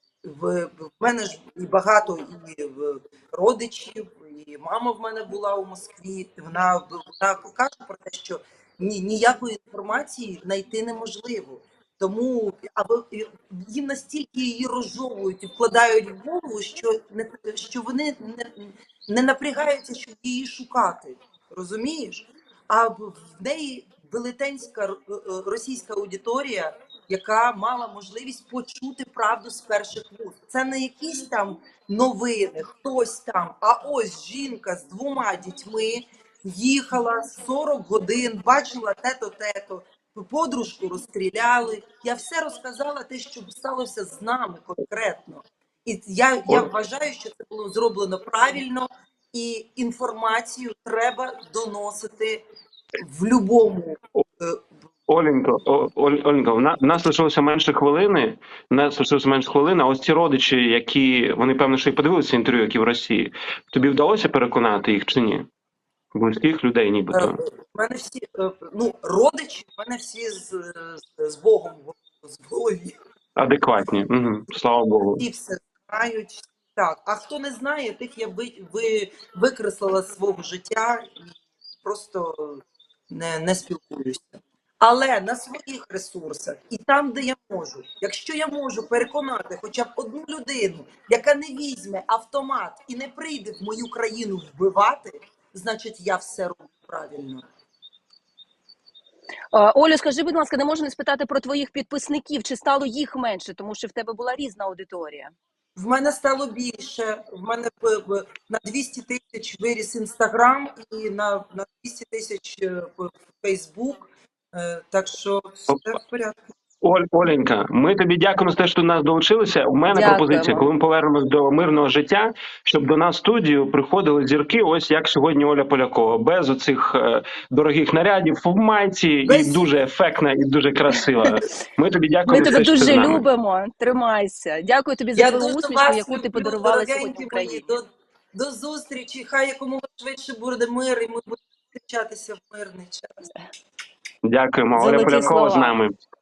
В, в мене ж і багато і родичів, і мама в мене була у Москві. Вона вона каже про те, що ні, ніякої інформації знайти неможливо. Тому або їм настільки її розжовують і вкладають в голову, що не що вони не, не напрягаються, щоб її шукати. Розумієш? А в неї велетенська е, російська аудиторія, яка мала можливість почути правду з перших вуст. Це не якісь там новини, хтось там. А ось жінка з двома дітьми їхала 40 годин, бачила те-то, те-то. Подружку розстріляли. Я все розказала те, що сталося з нами конкретно. І я, я вважаю, що це було зроблено правильно, і інформацію треба доносити в будь-якому е, Оленько, Оленько, в нас лишилося менше хвилини. в Нас лишилося менше хвилини. А ось ці родичі, які вони певно, що і подивилися інтерв'ю, які в Росії. Тобі вдалося переконати їх чи ні? Близьких людей, Е, нібито. в мене всі е, ну, родичі, в мене всі з, з, з Богом з голові. Адекватні. Угу. Слава Богу. Всі все знають. Так, а хто не знає, тих я ви, ви викреслила з свого життя і просто не, не спілкуюся. Але на своїх ресурсах і там, де я можу, якщо я можу переконати хоча б одну людину, яка не візьме автомат і не прийде в мою країну вбивати, значить я все роблю правильно. Е, Олю, скажи, будь ласка, не можна не спитати про твоїх підписників, чи стало їх менше, тому що в тебе була різна аудиторія. В мене стало більше. В мене на 200 тисяч виріс інстаграм і на, на 200 тисяч Фейсбук. Е, Так що все в порядку. Оль, Оленька, ми тобі дякуємо за те, що до нас долучилися. У мене Дякуємо. пропозиція, коли ми повернемось до мирного життя, щоб до нас в студію приходили зірки, ось як сьогодні Оля Полякова, без оцих е, дорогих нарядів, в майці Без- і дуже ефектна і дуже красива. Ми тобі Ми дякуємо. за тебе те, що дуже нами. любимо. Тримайся. Дякую тобі за твою усмішку, яку ти подарувала сьогодні. Україні. До, до зустрічі. Хай якомога швидше буде мир, і ми будемо зустрічатися в мирний час. Дякуємо. Оля Полякова з слова.